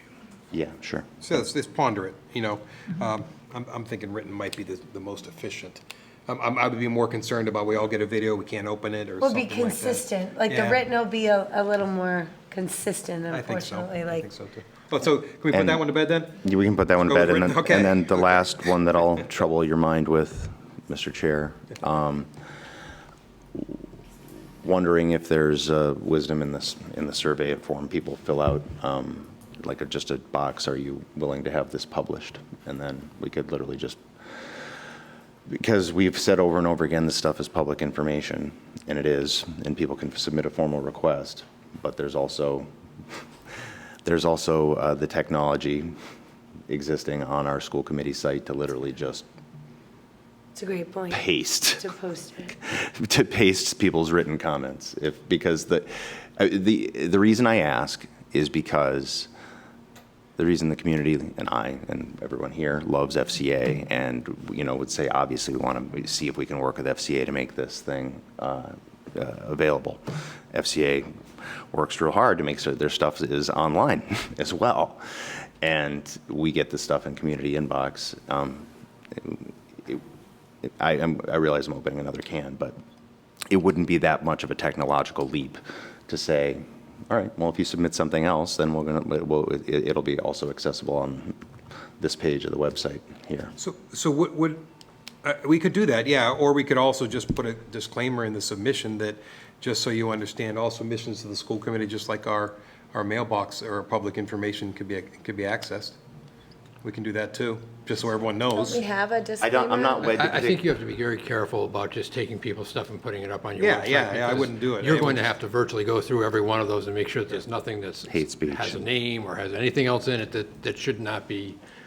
Yeah, sure. So let's, let's ponder it, you know. Mm-hmm. Um, I'm, I'm thinking written might be the, the most efficient. I'm, I'm- I would be more concerned about we all get a video, we can't open it or Will something be like that. consistent, like the Yeah. written will be a, a little more consistent, I think so. unfortunately, I like. think so, too. Oh, so can we put And- that one to bed then? Yeah, We can put that one to Go bed. with And then, written, okay. and then the last one that I'll trouble your mind with, Mr. Chair. um, Wondering if there's uh, wisdom in this, in the survey form people fill out, um, like a- just a box, are you willing to have this published? And then we could literally just, because we've said over and over again, this stuff is public information, and it is, and people can submit a formal request, but there's also, there's also uh, the technology existing on our school committee site to literally just It's a great point paste, to post it. to paste people's written comments. If, because the, uh, the, the reason I ask is because the reason the community and I and everyone here loves FCA and, you know, would say, obviously, we want to see if we can work with FCA to make this thing uh, uh, available. FCA works real hard to make sure their stuff is online as well. And we get the stuff in community inbox. Um, it- it- I, am- I realize I'm opening another can, but it wouldn't be that much of a technological leap to say, all right, well, if you submit something else, then we're gonna, we'll, it, it'll be also accessible on this page of the website here. So, so what would, uh, we could do that, yeah, or we could also just put a disclaimer in the submission that, just so you understand, all submissions to the school committee, just like our, our mailbox or our public information could be, could be accessed. We can do that too, just so everyone Don't knows. we have a I disclaimer? don't, I'm not wed to I, I particular. think you have to be very careful about just taking people's stuff and putting it up on your Yeah, website. yeah, yeah, I because wouldn't do it. You're I going to would- have to virtually go through every one of those and make sure that there's nothing that's. Hate speech. Has a name or has anything else in it that, that should not be